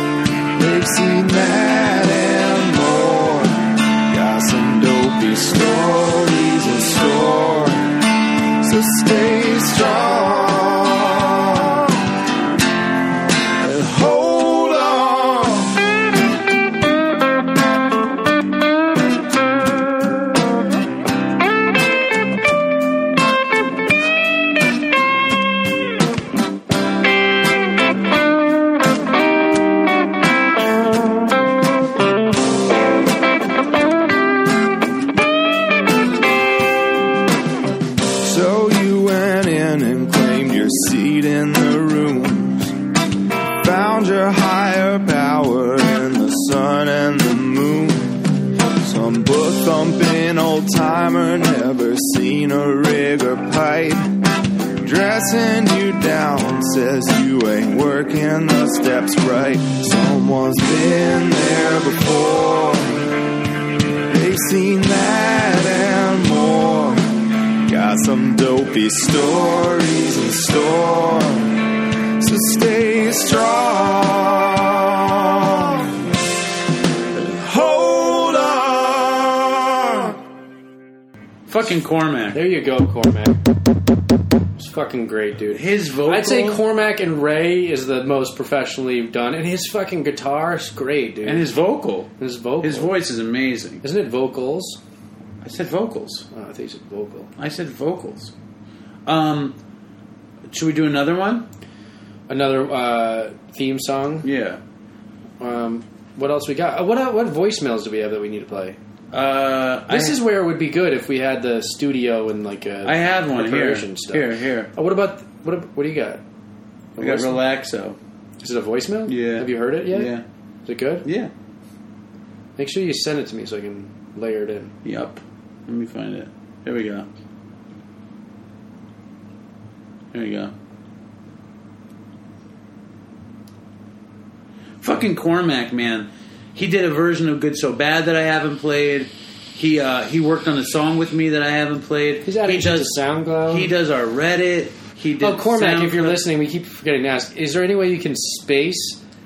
They've seen that and more. Got some dopey stories in store. So stay strong and hold on. So you went in and claimed your seat in the room. Found your higher power in the sun and the moon. Some book thumping old timer, never seen a rig or pipe. Dressing you down says you ain't working the steps right. Someone's been there before. They've seen that and more. Got some dopey stories in store. So stay strong. And hold on. Fucking Cormac. There you go, Cormac. It's fucking great, dude. His vocal. I'd say Cormac and Ray is the most professionally done, and his fucking guitar is great, dude. and his vocal. his vocal, His voice is amazing. isn't it vocals? I said vocals. Oh, I think it's vocal. I said vocals. Um, should we do another one? another uh, theme song. Yeah. Um, what else we got? Uh, What uh, what voicemails do we have that we need to play? Uh, This I, is where it would be good if we had the studio and like a I have one here. preparation stuff. Here, here. Uh, what about what? ab- What do you got? A We got voicemail? Relaxo. Is it a voicemail? Yeah. Have you heard it yet? Yeah. Is it good? Yeah. Make sure you send it to me so I can layer it in. Yup. Let me find it. Here we go. Here we go. Fucking Cormac, man. He did a version of Good So Bad that I haven't played. He uh, he worked on a song with me that I haven't played. He's adding he shit to SoundCloud. He does our Reddit. He did Oh, Cormac, if you're SoundCloud. listening, we keep forgetting to ask. Is there any way you can space